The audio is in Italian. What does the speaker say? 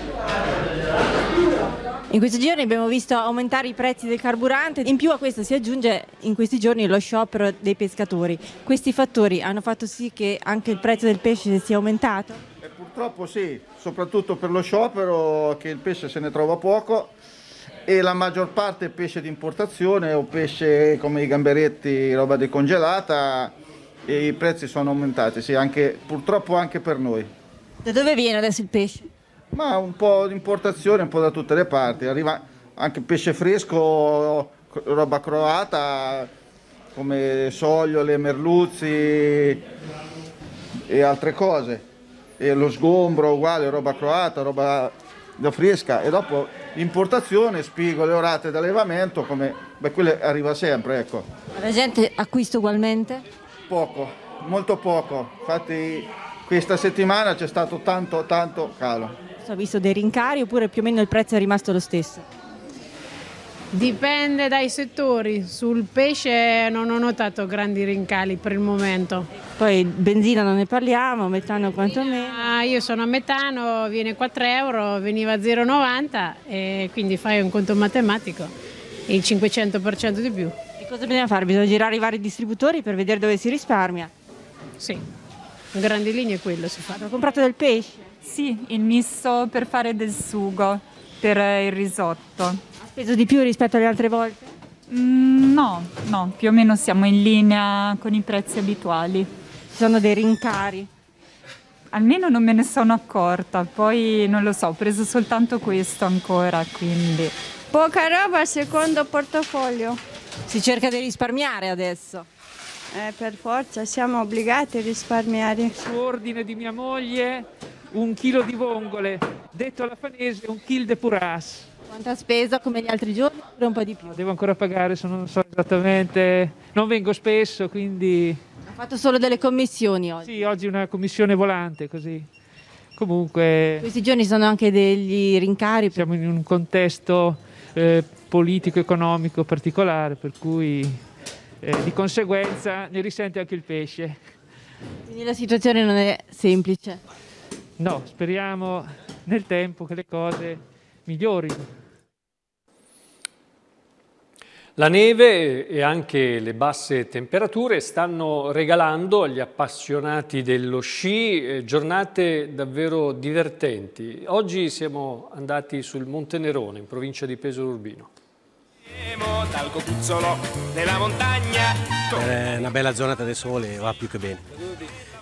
In questi giorni abbiamo visto aumentare i prezzi del carburante, in più a questo si aggiunge in questi giorni lo sciopero dei pescatori. Questi fattori hanno fatto sì che anche il prezzo del pesce sia aumentato? E purtroppo sì, soprattutto per lo sciopero che il pesce se ne trova poco e la maggior parte è pesce di importazione o pesce come i gamberetti, roba decongelata e i prezzi sono aumentati, sì, anche, purtroppo anche per noi. Da dove viene adesso il pesce? Ma un po' di importazione, un po' da tutte le parti. Arriva anche pesce fresco, roba croata, come sogliole, merluzzi e altre cose. E lo sgombro uguale, roba croata, roba da fresca. E dopo l'importazione, spigole orate d'allevamento, come beh, quelle arriva sempre, ecco. La gente acquista ugualmente? Poco, molto poco. Infatti questa settimana c'è stato tanto, tanto calo. Ha visto dei rincari oppure più o meno il prezzo è rimasto lo stesso? Dipende dai settori, sul pesce non ho notato grandi rincali per il momento. Poi benzina non ne parliamo, metano quantomeno. Ah, io sono a metano, viene 4 euro, veniva 0,90 e quindi fai un conto matematico, il 500% di più. E cosa bisogna fare? Bisogna girare i vari distributori per vedere dove si risparmia? Sì, in grandi linee quello si fa. Ho comprato del pesce? Sì, il misto per fare del sugo, per il risotto. Ha speso di più rispetto alle altre volte? Mm, no, no, più o meno siamo in linea con i prezzi abituali. Ci sono dei rincari? Almeno non me ne sono accorta, poi non lo so, ho preso soltanto questo ancora, quindi... Poca roba secondo portafoglio. Si cerca di risparmiare adesso. Eh, per forza, siamo obbligati a risparmiare. Su ordine di mia moglie, un chilo di vongole, detto alla fanese un chil de puras. Quanto ha speso come gli altri giorni oppure un po' di più? Devo ancora pagare, se non so esattamente, non vengo spesso, quindi... Ha fatto solo delle commissioni oggi? Sì, oggi una commissione volante, così. Comunque... Questi giorni sono anche degli rincari? Siamo in un contesto eh, politico-economico particolare, per cui eh, di conseguenza ne risente anche il pesce. Quindi la situazione non è semplice? No, speriamo nel tempo che le cose migliorino. La neve e anche le basse temperature stanno regalando agli appassionati dello sci eh, giornate davvero divertenti. Oggi siamo andati sul Monte Nerone, in provincia di Pesaro Urbino. Dal copuzzolo della montagna. Per una bella giornata di sole va più che bene